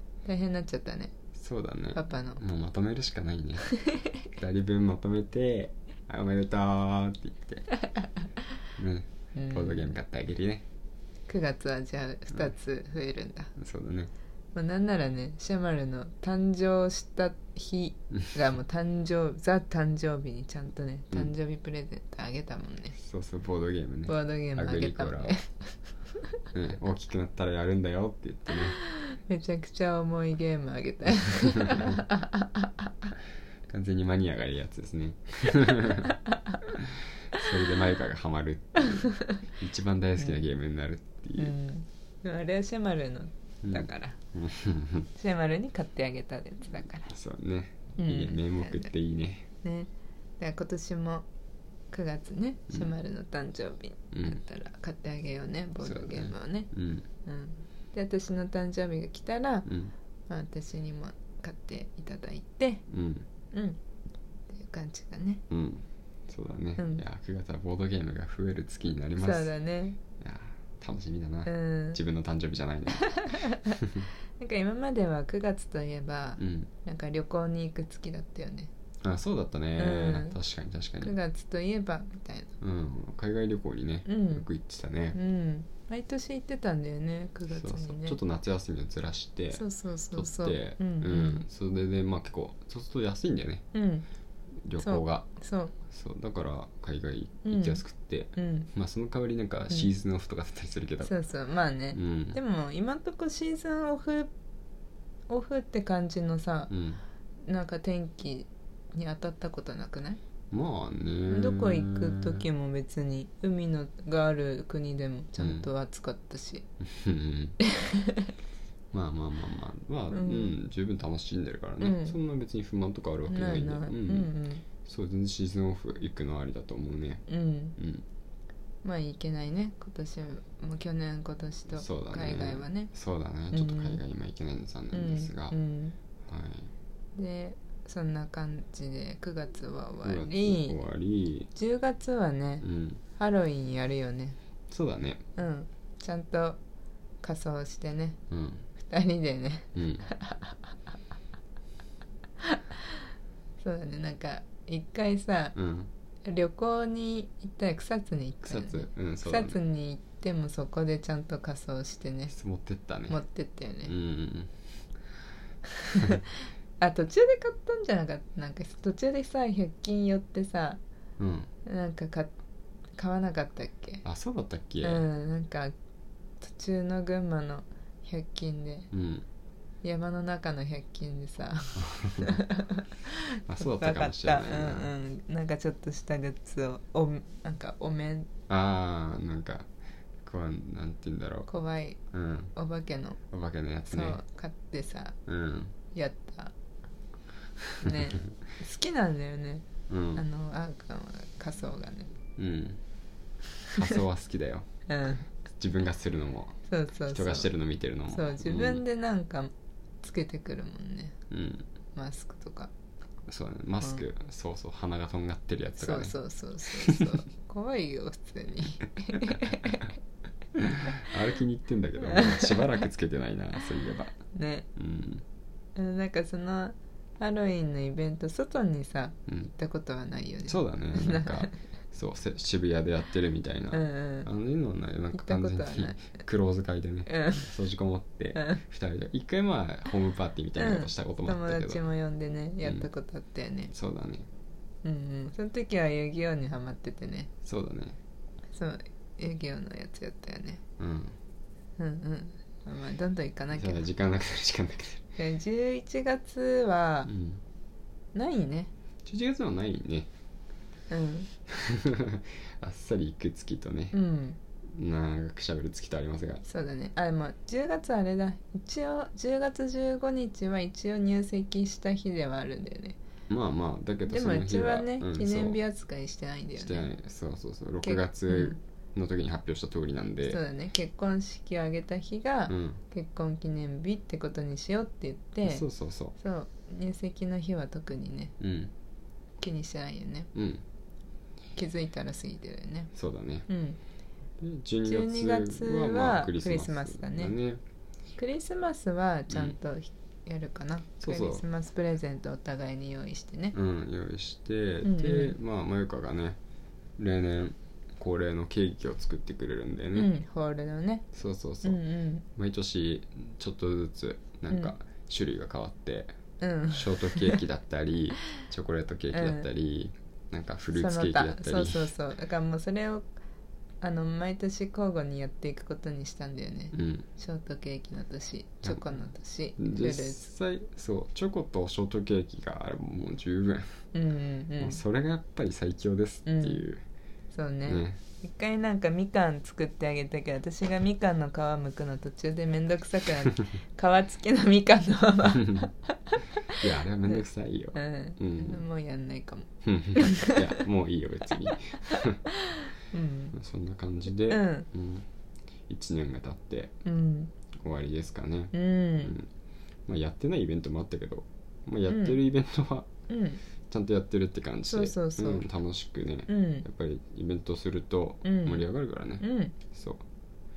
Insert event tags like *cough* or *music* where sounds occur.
大変になっちゃったねそうだねパパ *laughs* のもうまとめるしかないね二人分まとめて「あおめでとう」って言ってねうんボードゲーム買ってあげるね、 9月はじゃあ2つ増えるんだ、そうだねまあ、なんならねシャマルの誕生した日がもう誕生ザ誕生日にちゃんとねうん誕生日プレゼントあげたもんね、そうそうボードゲームねボードゲームアあグげリコたもラんをねね大きくなったらやるんだよって言ってねめちゃくちゃ重いゲームあげたよ完全にマニアがいるやつで *laughs* すねそれでマユカがハマるっていう一番大好きなゲームになるってういうんでもあれはシャマルのうんだから、うんシェマルに買ってあげたやつだからそうねうんいいね名目っていいねねだから今年も9月ねうんシェマルの誕生日だったら買ってあげようね、ボードゲームをねうんうんで私の誕生日が来たら、うんまあ、私にも買っていただいてうんうんっていう感じだねうんそうだね、うんいや9月はボードゲームが増える月になりそまうすだねいや楽しみだな、うん自分の誕生日じゃないね *laughs* なんか今までは9月といえば、うんなんか旅行に行く月だったよねあそうだったね、うん確かに確か9に、月といえばみたいなうん、海外旅行にね、うんよく行ってたうね,、ん毎年行ってたんだよね9月そうそうにねちょっと夏休みをずらしてそうそうそ取うっそうてうんうんそれでまあ結構そうすると安いんだよねうん旅行がそうそうだから海外行きやすくって、うんまあその代わりなんかシーズンオフとかだったりするけど、そうそうまあうね、ん、でも今んとこシーズンオフオフって感じのさう、んなんか天気に当たったことなくない、まあねどこ行く時も別に海のがある国でもちゃんと暑かったし、うんまあまあまあまあまあ、ううんん十分楽しんでるからね、うんそんな別に不満とかあるわけなないいんでない、ううんん、そう全然シーズンオフ行くのはありだと思うねうんうんうんまあいけないね今年もう去年今年とそうだね海外はねそうだねちょっと海外今行けないの残う念んですが、うんはいでそんな感じで9月は終終わわりり終わり10月はね、うんハロウィンやるよねそうだねうんちゃんと仮装してねうん2人でね *laughs* うんそうだねなんか一回さ *laughs* うん旅行に行ったら草津に行った草よね津うんそうだ草ね津に行ってもそこでちゃんと仮装してね持ってったね持ってったよね、うんうんあ途中で買ったんじゃなかったなんか途中でさ100均寄ってさうんうんなんか買買わなかったっけあそうだったっけうんなんか途中の群馬の100均でうん山の中の100均でさ *laughs* あそうだったかもしれない高なかったうんうんなんかちょっとしたグッズをおなんかお面あーなんかこうなんて言うんだろ怖いううんお化けの、お化けのやつそねう買ってさうんやったね好きなんだよね *laughs* うあんのあーか仮装がねうん仮装は好きだようん自分がするのもそうそうそう人がしてるの見てるのもそう自分でなんかつけてくるもんねうんうんマスクとかそうだねマスクそうそう鼻がとんがってるやつそがう *laughs* ねそうそうそう *laughs* そう怖いよ普通に歩きに行ってんだけどもうしばらくつけてないなそういえばねうんうんなんかそのハロウィンのイベント外にさう行んったことはないよねそう *laughs* だねなんかそうせ渋谷でやってるみたいな、うんあうんのいうのはねなん行かった完こと全はなにいクローズ会でねうん閉じこもってうん2人で一回まあホームパーティ *laughs* ーみたいなことしたこともあ友ったけ達ど、も呼んでねやったことあったよね、そうだねうん、うんその時は遊戯王にハマっててねそうだねそう遊戯王のやつやったよねうんうんうんまあどんどん行かなきそゃうだな時間なくなる時間なくで11月はなる、うん、ないね11月はないね *laughs* うんあっさり行く月とね、うん長く喋る月とありますがそうだねあでも10月あれだ一応10月15日は一応入籍した日ではあるんだよねまあまあだけどでそものう日ちはね、うん記念日そう扱いしてないんだよしてねないそうそうそう結6月の時に発表した通りなんでそうだね結婚式を挙げた日がうん結婚記念日ってことにしようって言って、そうそうそそう入籍の日は特にねううん気にしてないよねうん気づいたら過ぎてるよねそうだねうんで12 12月月ははまあククリリススママススだだねねクリスマスはちゃんとひやるかな、そうそうクリスマスプレゼントお互いに用意してねうん用意して、んうんでまあまゆかがね例年恒例のケーキを作ってくれるんだよね、うんホールのねそうそううそう、んうん毎年ちょっとずつなんうかん種類が変わって、うんショートケーキだっ *laughs* たりチョコレートケーキだったり、なんかフルーツケーキだったりその他そうそうそうだからもうそれをあの毎年交互にやっていくことにしたんだよね、うんショートケーキの年チョコの年フルー実ツ際そうチョコとショートケーキがあれもう十分、うんうんうもんうそれがやっぱり最強ですっていう、そうねね一回なんかみかん作ってあげたけど私がみかんの皮むくの途中で面倒くさくなって皮付きのみかんのままいやあれはめんどくさいよ、うん、うんもうやんないかもいやもういいよ別に *laughs* うんそんな感じで、うんうん1年が経ってうん終わりですかね、ううんまあ、やってないイベントもあったけど、まあ、やってるイベントはうんちゃんとやってるって感じで、そうそうそうん楽しくね、うやんっぱりイベントするとうん盛り上がるからね、うんそう